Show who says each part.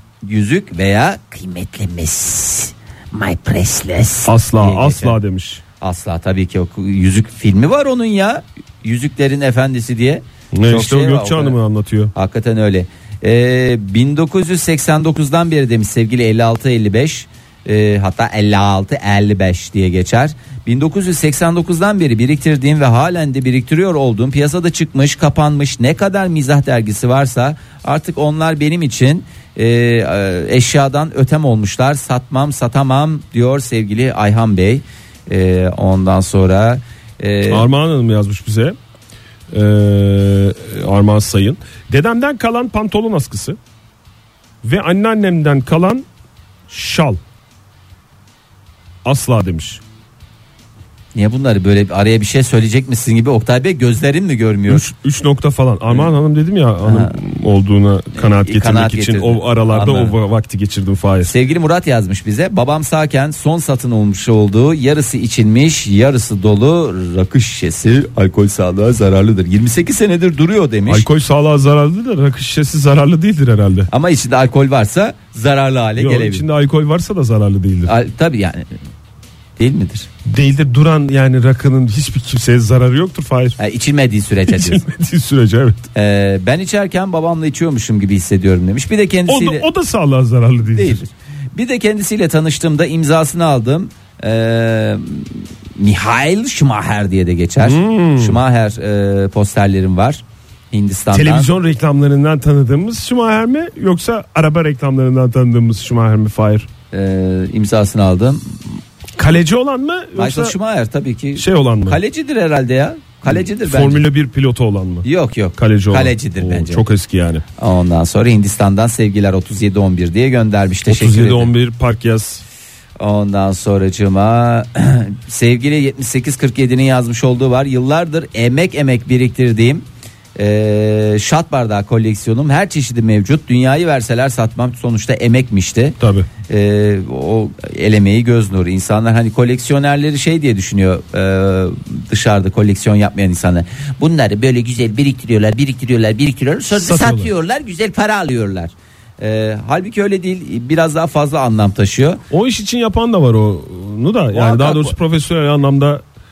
Speaker 1: yüzük veya kıymetlimiz my priceless
Speaker 2: Asla
Speaker 1: diye
Speaker 2: asla
Speaker 1: geçer.
Speaker 2: demiş.
Speaker 1: asla tabii ki yok. yüzük filmi var onun ya yüzüklerin efendisi diye
Speaker 2: Ne
Speaker 1: Çok
Speaker 2: işte o
Speaker 1: şey var
Speaker 2: Gökçe
Speaker 1: o
Speaker 2: Hanım'ı
Speaker 1: kadar.
Speaker 2: anlatıyor.
Speaker 1: hakikaten öyle Ee, 1989'dan beri demiş sevgili 56-55 ee, hatta 56-55 diye geçer 1989'dan beri biriktirdiğim ve halen de biriktiriyor olduğum piyasada çıkmış kapanmış ne kadar mizah dergisi varsa artık onlar benim için e, e, eşyadan ötem olmuşlar. Satmam satamam diyor sevgili Ayhan Bey. E, ondan sonra e,
Speaker 2: Armağan Hanım yazmış bize. Ee, Armağan Sayın. Dedemden kalan pantolon askısı ve anneannemden kalan şal. Asla demiş.
Speaker 1: niye bunları böyle bir- araya bir şey söyleyecek misin gibi Oktay Bey gözlerin mi görmüyor?
Speaker 2: 3 3 nokta falan. Armağan Hanım dedim ya hanım
Speaker 1: Ha.
Speaker 2: olduğuna kanaat
Speaker 1: İyi,
Speaker 2: getirmek
Speaker 1: kanaat
Speaker 2: için
Speaker 1: getirdim.
Speaker 2: o aralarda
Speaker 1: Anladım.
Speaker 2: o vakti geçirdim Fahir.
Speaker 1: Sevgili Murat yazmış bize. Babam sağken son satın olmuş olduğu yarısı içilmiş yarısı dolu rakı şişesi alkol sağlığa zararlıdır. 28 senedir duruyor demiş.
Speaker 2: Alkol sağlığa zararlı da rakı şişesi zararlı değildir herhalde.
Speaker 1: Ama içinde alkol varsa zararlı hale
Speaker 2: Yok,
Speaker 1: gelebilir.
Speaker 2: içinde alkol varsa da zararlı değildir.
Speaker 1: Al- tabii yani değil midir?
Speaker 2: Değildir duran yani rakının hiçbir kimseye zararı yoktur Fahir.
Speaker 1: Ha, içilmediği sürece diyorsun.
Speaker 2: İçilmediği sürece evet.
Speaker 1: Ee, ben içerken babamla içiyormuşum gibi hissediyorum demiş. Bir de
Speaker 2: O da,
Speaker 1: kendisiyle
Speaker 2: o da sağlığa zararlı değildir.
Speaker 1: değil. Bir de kendisiyle tanıştığımda imzasını aldım. Ee, Mihail Schumacher diye de geçer.
Speaker 2: Hmm.
Speaker 1: Schumacher e, posterlerim var. Hindistan'dan.
Speaker 2: Televizyon reklamlarından tanıdığımız Schumacher mi yoksa araba reklamlarından tanıdığımız Schumacher mi Fahir?
Speaker 1: e, imzasını aldım.
Speaker 2: Kaleci olan mı
Speaker 1: Michael
Speaker 2: yoksa
Speaker 1: Schumacher tabii ki.
Speaker 2: şey olan mı?
Speaker 1: Kalecidir herhalde ya. Kalecidir bence.
Speaker 2: Formula 1 pilotu olan mı?
Speaker 1: Yok yok.
Speaker 2: Kaleci olan.
Speaker 1: Kalecidir
Speaker 2: Oo,
Speaker 1: bence.
Speaker 2: Çok eski yani.
Speaker 1: Ondan sonra Hindistan'dan sevgiler 3711 diye göndermiş. Teşekkür ederim.
Speaker 2: 37-11 park yaz.
Speaker 1: Ondan sonracıma sevgili 7847'nin yazmış olduğu var. Yıllardır emek emek biriktirdiğim e, şat bardağı koleksiyonum her çeşidi mevcut. Dünyayı verseler satmam sonuçta emekmişti.
Speaker 2: Tabii.
Speaker 1: E, o el emeği göz nuru. İnsanlar hani koleksiyonerleri şey diye düşünüyor e, dışarıda koleksiyon yapmayan insanlar. Bunları böyle güzel biriktiriyorlar, biriktiriyorlar, biriktiriyorlar. Sonra
Speaker 2: Satıyorlar.
Speaker 1: satıyorlar, güzel para alıyorlar. E, halbuki öyle değil. Biraz daha fazla anlam taşıyor.
Speaker 2: O iş için yapan da var onu da. Yani
Speaker 1: Muhakkak
Speaker 2: daha doğrusu
Speaker 1: bu-
Speaker 2: profesyonel anlamda